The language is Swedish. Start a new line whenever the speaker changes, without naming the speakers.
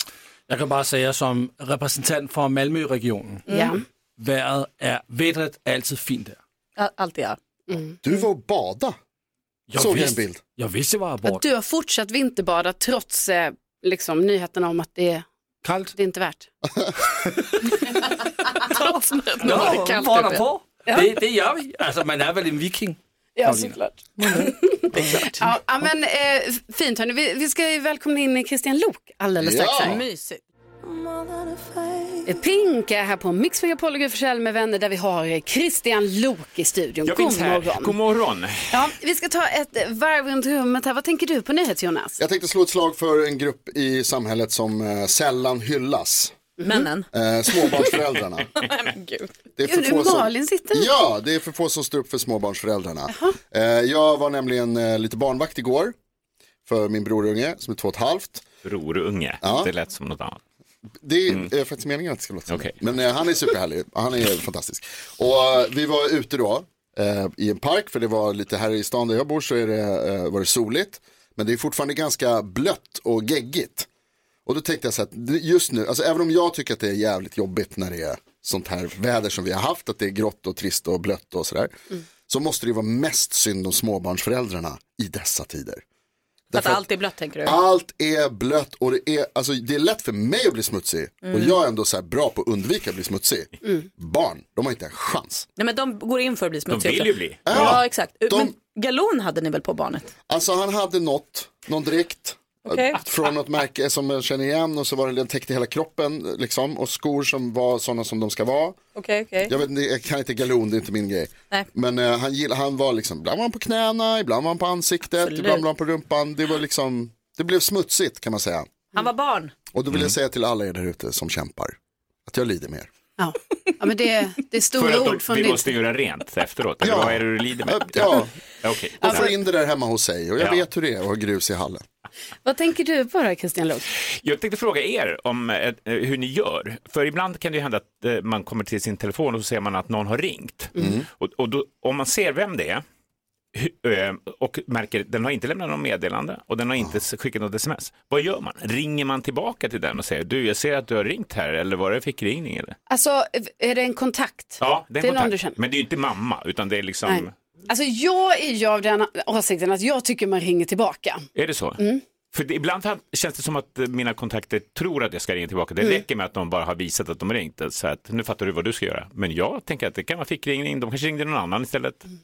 Jag kan bara säga som representant för Malmöregionen.
Ja.
Vädret är, vädret är alltid fint där.
Al- Allt jag.
Mm.
Du var och bada.
Jag
Såg jag
visste-
en bild.
Jag visste var jag
Att
bort.
du har fortsatt vinterbada trots eh, liksom, nyheterna om att det är
kallt.
Det är inte värt. trots nyheterna
Ja,
om att det är kallt
bara
ute.
på.
Ja.
Det, det gör vi. Alltså man är väl en viking.
Ja, såklart. Ja, ja, men eh, fint hörni. Vi, vi ska ju välkomna in Christian Lok alldeles strax.
Ja.
här. Eh,
Mysigt.
Pink är här på Mix Megapol och Gry Forssell med vänner där vi har eh, Christian Lok i studion.
Jag finns här. God morgon.
Ja, vi ska ta ett eh, varv runt rummet här. Vad tänker du på nyhet Jonas?
Jag tänkte slå ett slag för en grupp i samhället som eh, sällan hyllas.
Mm.
Männen.
Eh, småbarnsföräldrarna. Det är för
Gud,
få som-
Malin sitter där.
Ja, det är för få som står upp för småbarnsföräldrarna. Eh, jag var nämligen eh, lite barnvakt igår för min brorunge som är två och ett halvt.
Brorunge,
Ja.
det lät som något annat. Mm.
Det är eh, faktiskt meningen att det ska låta okay. Men eh, han är superhärlig, han är fantastisk. Och eh, vi var ute då eh, i en park, för det var lite här i stan där jag bor så är det, eh, var det soligt. Men det är fortfarande ganska blött och geggigt. Och då tänkte jag så här, att just nu, alltså även om jag tycker att det är jävligt jobbigt när det är sånt här väder som vi har haft, att det är grått och trist och blött och sådär. Så måste det ju vara mest synd om småbarnsföräldrarna i dessa tider.
För att
Därför att-
allt är blött tänker du?
allt är blött och det är, alltså, det är lätt för mig att bli smutsig och
Mm.
jag är ändå så här bra på att undvika att bli smutsig. Barn, de har inte en chans.
Nej, men de går in för att bli smutsiga.
vill ju bli.
Ja,
Ja.
exakt. Men galon hade ni väl på barnet?
Alltså han hade något, någon dräkt
Okej.
eh, från något märke som jag känner igen och så var det, den täckte hela kroppen eh, liksom och skor som var sådana som de ska vara.
Okej, okej.
Jag, vet, inte, jag kan inte galon, det är inte min grej.
Nej.
Men eh, han, gill, han var liksom, ibland var han på knäna, ibland var han på ansiktet,
Absolut.
ibland var han på rumpan. Det var liksom, det blev smutsigt kan man säga.
Han var barn.
Och då vill
Mm.
jag säga till alla er där ute som kämpar, att jag lider med er.
Ja, ja men det, det
För
är stora ord
att de,
från
vi
din-
måste göra rent efteråt, eller
Ja.
vad är det du lider med?
Ja.
Okej.
Och få Alltså, in det där hemma hos sig och jag
Ja.
vet hur det är att ha grus i hallen.
Vad tänker du på då Christian Lok?
Jag tänkte fråga er om eh, hur ni gör, för ibland kan det ju hända att eh, man kommer till sin telefon och så ser man att någon har ringt.
Mm.
Och, och då, om man ser vem det är hu- eh, och märker den har inte lämnat något meddelande och den har
Ah.
inte s- skickat något sms. Vad gör man? Ringer man tillbaka till den och säger du, jag ser att du har ringt här eller var det fickringning eller?
Alltså, är det en kontakt?
Ja, det är,
Det är någon
kontakt.
du känner.
Men det är ju inte mamma, utan det är liksom,
Nej. Alltså jag är ju av den åsikten att jag tycker man ringer tillbaka.
är det så? För det, ibland ha- känns det som att eh, mina kontakter tror att jag ska ringa tillbaka. Det
Mm.
räcker med att de bara har visat att de har ringt. Så att nu fattar du vad du ska göra. Men jag tänker att det kan vara fickringning. De kanske ringde någon annan istället.